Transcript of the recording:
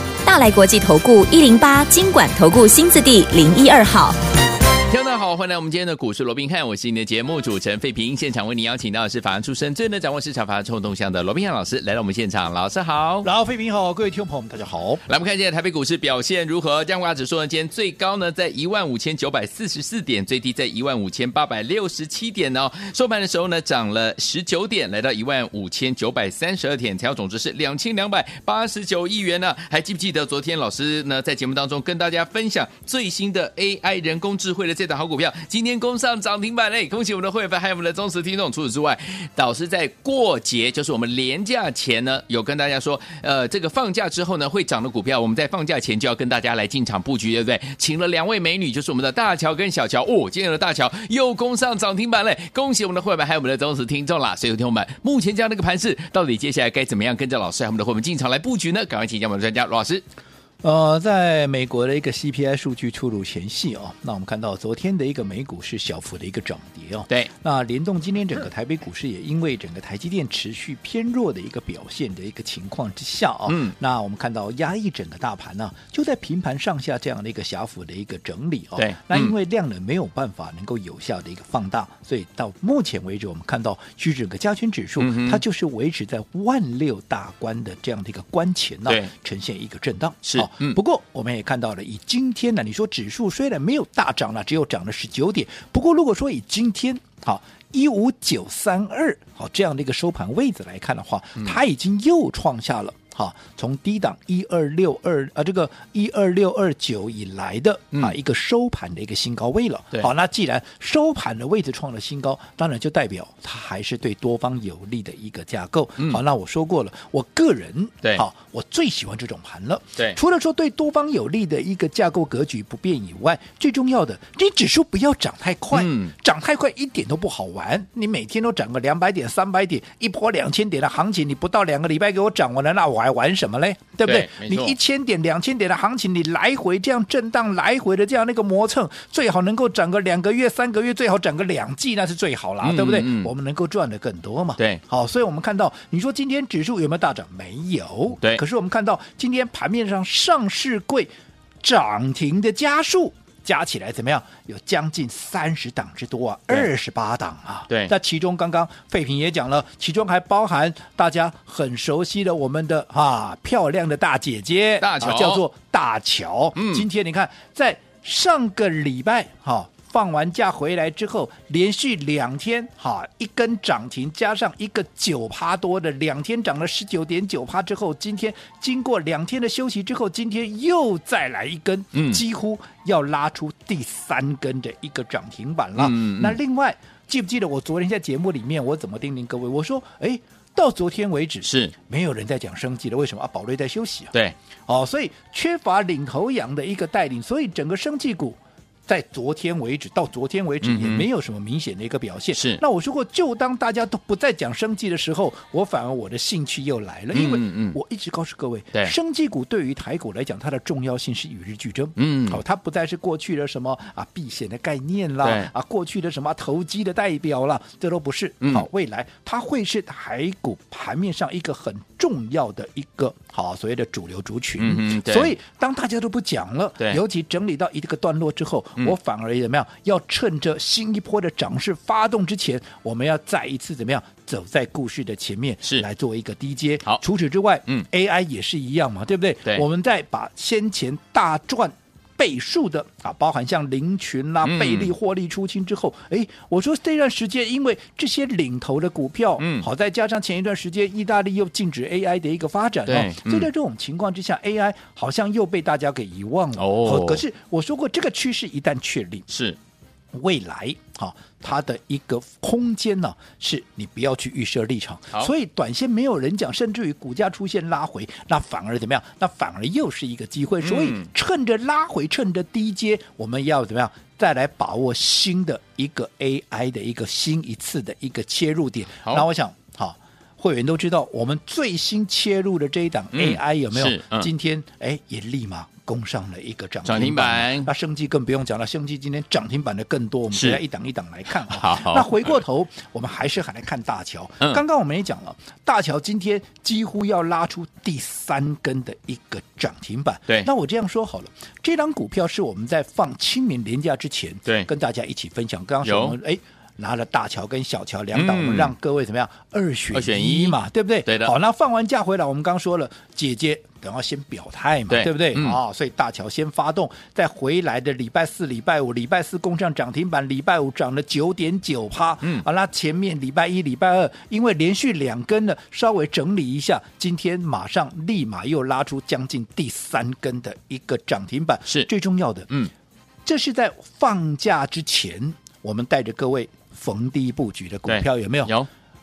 大来国际投顾一零八金管投顾新字第零一二号。听众大家好，欢迎来我们今天的股市罗宾汉，我是你的节目主持人费平。现场为您邀请到的是法案出身、最能掌握市场法案冲动向的罗宾汉老师，来到我们现场，老师好。然后，费平好，各位听众朋友们，大家好。来，我们看一下台北股市表现如何？加挂指数呢，今天最高呢在一万五千九百四十四点，最低在一万五千八百六十七点哦。收盘的时候呢，涨了十九点，来到一万五千九百三十二点，成交总值是两千两百八十九亿元呢、还记不记得昨天老师呢在节目当中跟大家分享最新的 AI 人工智慧的这档好股票，今天攻上涨停板嘞！恭喜我们的会员哎还有我们的忠实听众。除此之外，导师在过节，就是我们连假前呢，有跟大家说，呃，这个放假之后呢会涨的股票，我们在放假前就要跟大家来进场布局，对不对？请了两位美女，就是我们的大乔跟小乔。哦，今天的大乔又攻上涨停板嘞！恭喜我们的会员还有我们的忠实听众啦！所以，听众们，目前这样的一个盘势，到底接下来该怎么样跟着老师还有我们的会员进场来布局呢？赶快请教我们的专家罗老师。呃，在美国的一个 CPI 数据出炉前夕哦，那我们看到昨天的一个美股是小幅的一个涨跌哦。对那联动今天整个台北股市也因为整个台积电持续偏弱的一个表现的一个情况之下啊、嗯那我们看到压抑整个大盘呢、就在平盘上下这样的一个小幅的一个整理哦。对那嗯因为量能没有办法能够有效的一个放大，所以到目前为止，我们看到其实整个加权指数、嗯哼它就是维持在万六大关的这样的一个关前呢、对呈现一个震荡。啊是好嗯不过我们也看到了，以今天呢，你说指数虽然没有大涨了，只有涨了十九点，不过如果说以今天好。一五九三二，好这样的一个收盘位置来看的话，嗯它已经又创下了哈，从低档一二六二啊这个一二六二九以来的啊嗯一个收盘的一个新高位了对。好，那既然收盘的位置创了新高，当然就代表它还是对多方有利的一个架构嗯。好，那我说过了，我个人对好，我最喜欢这种盘了。对除了说对多方有利的一个架构格局不变以外，最重要的，这指数不要涨太快，嗯涨太快一点都不好玩。你每天都涨个两百点、三百点，一波两千点的行情，你不到两个礼拜给我涨完了，那我还玩什么嘞？对不对？对没你错一千点、两千点的行情，你来回这样震荡，来回的这样那个磨蹭，最好能够涨个两个月、三个月，最好涨个两季，那是最好啦，嗯对不对？嗯嗯我们能够赚的更多嘛。对好，所以我们看到，你说今天指数有没有大涨？没有。对可是我们看到今天盘面上上市柜涨停的家数。加起来怎么样？有将近三十档之多啊，对二十八档啊。对那其中刚刚费平也讲了，其中还包含大家很熟悉的我们的啊漂亮的大姐姐，大乔啊叫做大乔。嗯今天你看，在上个礼拜哈、放完假回来之后，连续两天哈、一根涨停，加上一个九趴多的，两天涨了十九点九趴之后，今天经过两天的休息之后，今天又再来一根，嗯几乎要拉出第三根的一个涨停板了。嗯嗯那另外，记不记得我昨天在节目里面我怎么叮咛各位？我说，哎，到昨天为止是没有人在讲生计了，为什么啊？宝瑞在休息啊。对，哦，所以缺乏领头羊的一个带领，所以整个生技股。在昨天为止，到昨天为止嗯哼也没有什么明显的一个表现。是那我说过，就当大家都不再讲生计的时候，我反而我的兴趣又来了，嗯因为嗯嗯我一直告诉各位，对生技股对于台股来讲，它的重要性是与日俱增。嗯好、它不再是过去的什么啊避险的概念对啦，啊过去的什么投机的代表啦，这都不是。哎嗯好、未来它会是台股盘面上一个很重要的一个好所谓的主流族群。嗯哼对所以当大家都不讲了对，嗯尤其整理到一个段落之后，我反而怎么样？要趁着新一波的涨势发动之前，我们要再一次怎么样？走在故事的前面，是来做一个低阶。好除此之外，嗯，AI 也是一样嘛，对不对？对我们再把先前大赚。倍数的啊，包含像林群啦、嗯啊贝利获利出清之后，哎、我说这段时间因为这些领头的股票，嗯好，再加上前一段时间意大利又禁止 AI 的一个发展哦，对所以嗯在这种情况之下，AI 好像又被大家给遗忘了。哦好可是我说过，这个趋势一旦确立，是未来好、它的一个空间呢、是你不要去预设立场好，所以短线没有人讲，甚至于股价出现拉回，那反而怎么样？那反而又是一个机嗯会，所以趁着拉回，趁着低阶，我们要怎么样？再来把握新的一个 AI 的一个新一次的一个切入点。好那我想，好、会员都知道，我们最新切入的这一档嗯 AI 有没有是？嗯今天哎也立马。攻上了一个涨涨停停板那生技更不用讲了，生技今天涨停板的更多，我们嗯是大家一档一档来看啊。好那回过头，我们还是还来看大乔。嗯刚刚我们也讲了，大乔今天几乎要拉出第三根的一个涨停板。对那我这样说好了，这张股票是我们在放清明年假之前，对跟大家一起分享。刚刚说我们哎。拿了大乔跟小乔两档，嗯我们让各位怎么样二选二选一一嘛，对不对？对的好，那放完假回来，我们刚说了，姐姐等要先表态嘛，对不对？嗯啊，所以大乔先发动，再回来的礼拜四、礼拜五，礼拜四攻上涨停板，礼拜五涨了九点九趴，嗯啊，那前面礼拜一、礼拜二，因为连续两根呢，稍微整理一下，今天马上立马又拉出将近第三根的一个涨停板，是最重要的，嗯，这是在放假之前，我们带着各位逢低布局的股对票有没有？有，